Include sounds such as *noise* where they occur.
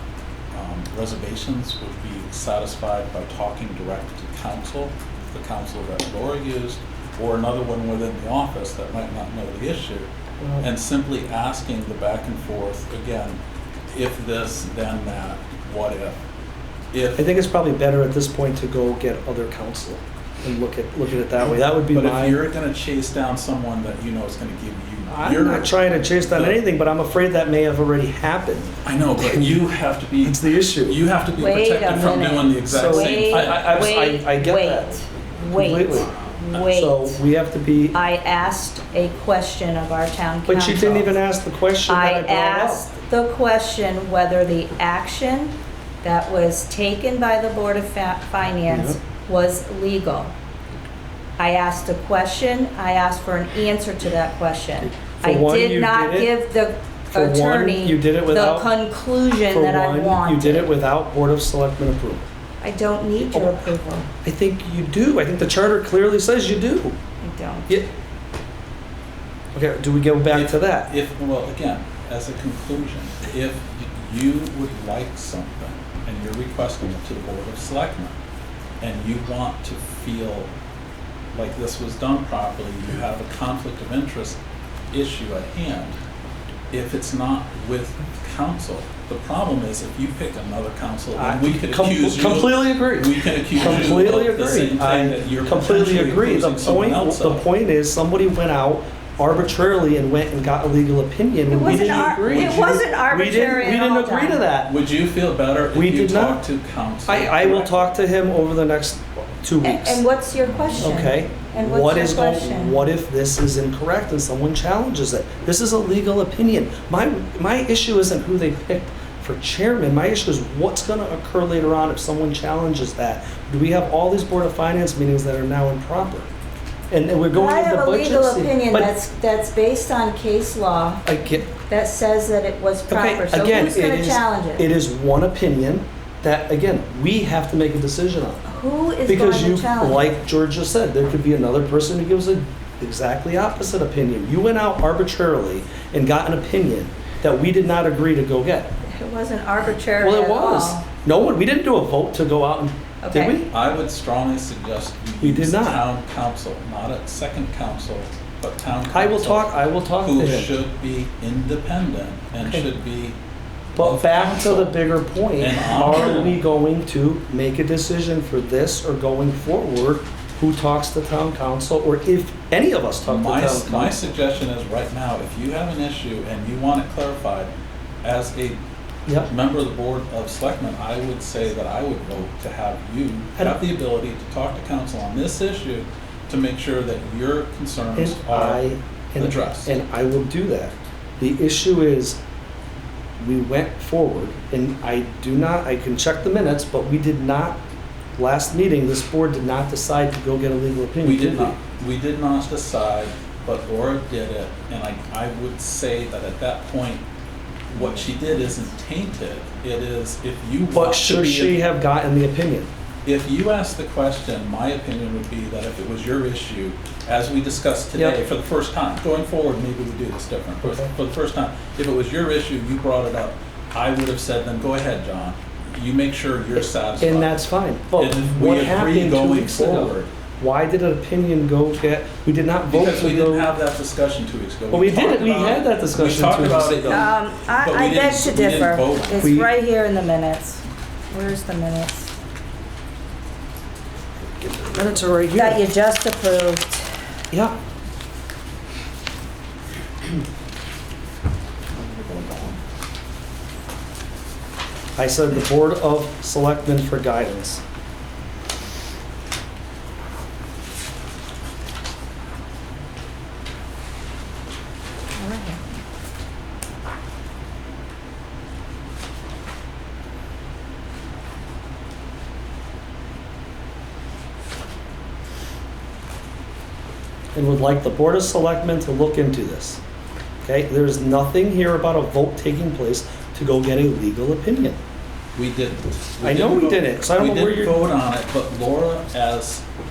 um, reservations would be satisfied by talking direct to counsel, the counsel that Laura used, or another one within the office that might not know the issue, Well- and simply asking the back and forth, again, if this, then that, what if? If. I think it's probably better at this point to go get other counsel and look at, look at it that way. That would be But my. if you're gonna chase down someone that you know is gonna give you. your- I'm not trying to chase down No. anything, but I'm afraid that may have already happened. I know, but *laughs* you have to be, It's the issue. you have to be Wait a protected from minute. doing the exact So- same. Wait, I- I- I was- I- wait, I get that wait, completely. wait, So wait. we have to be, I asked a question of our town council. but she didn't even ask the question that I I brought asked up. the question whether the action that was taken by the Board of Fa- Finance was legal. I asked a question, I asked for an answer to that question. For I one, you did not did it. give the For one, attorney you did it the without- conclusion For that I one, you did it wanted. without Board of Selectmen approval. I don't need Oh. your approval, I think you do. I think the charter clearly says you do. I don't. Yeah. Okay, do we go back If- to that? If, well, again, as a conclusion, if you would like something and you're requesting it to the Board of Selectmen, and you want to feel like this was done properly, you have a conflict of interest issue at hand, if it's not with council. The problem is if you pick another council, I then we could com- accuse you. Completely agree. We can accuse you Completely of the same agree. thing I that you're completely potentially agree. The accusing someone point, else the of. point is, somebody went out arbitrarily and went and got a legal opinion. It and we wasn't didn't ar- agree. it We wasn't didn't- We arbitrary at didn't, we all, didn't agree to Don. that. Would you feel better if We you did not. talked to council? I, I will talk to him over the next two A- weeks. And what's your question? Okay. And What what's is your going? question? What if this is incorrect and someone challenges it? This is a legal opinion. My, my issue isn't who they picked for chairman. My issue is what's gonna occur later on if someone challenges that. Do we have all these Board of Finance meetings that are now improper? And and we're going I into have the a budget. legal se- opinion but that's, that's based on case law I get- that says that it was okay, proper. So again, who's going it to is- It challenge it? is one opinion that, again, we have to make a decision on. Who is going Because you, to challenge it? like Georgia said, there could be another person who gives an exactly opposite opinion. You went out arbitrarily and got an opinion that we did not agree to go get. It wasn't arbitrary Well, it at was. all. No one, we didn't do a vote to go out and, did Okay. we? I would strongly suggest you We did use not. town council, not a second council, but town council. I will talk, I will talk to Who him. should be independent and Okay. should be. But back to the bigger point, And are honorable. we going to make a decision for this or going forward? Who talks to town council or if any of us talk to My, town s- council? my suggestion is right now, if you have an issue and you want it clarified, as a Yep. member of the board of selectmen, I would say that I would vote to have you And- have the ability to talk to council on this issue to make sure that your concerns And are. I, and- addressed. And I will do that. The issue is, we went forward, and I do not, I can check the minutes, but we did not, last meeting, this board did not decide to go get a legal opinion. We did not, we did not decide, but Laura did it, and I, I would say that at that point, what she did isn't tainted, it is, if you But want to should she be, have gotten the opinion? if you ask the question, my opinion would be that if it was your issue, as we discussed today, Yep. for the first time, going forward, maybe we do this different, but Okay. for the first time, if it was your issue, you brought it up, I would have said, then go ahead, John, you make sure you're satisfied. And that's fine, but And if we what agree happened two going weeks ago? forward- Why did an opinion go get, we did not vote Because we to didn't go, have that discussion two weeks ago. Well, we did talked it. We about had it. that discussion We talked two about weeks it. ago. Um, But we I, I beg didn't- to we didn't differ. vote. It's We- right here in the minutes. Where's the minutes? minutes are right here. That you just approved. Yeah. I said the Board of Selectmen for guidance. and would like the Board of Selectmen to look into this. Okay, there's nothing here about a vote taking place to go get a legal opinion. We didn't. I know we didn't, so I don't know where We you're- didn't vote on it, but Laura, as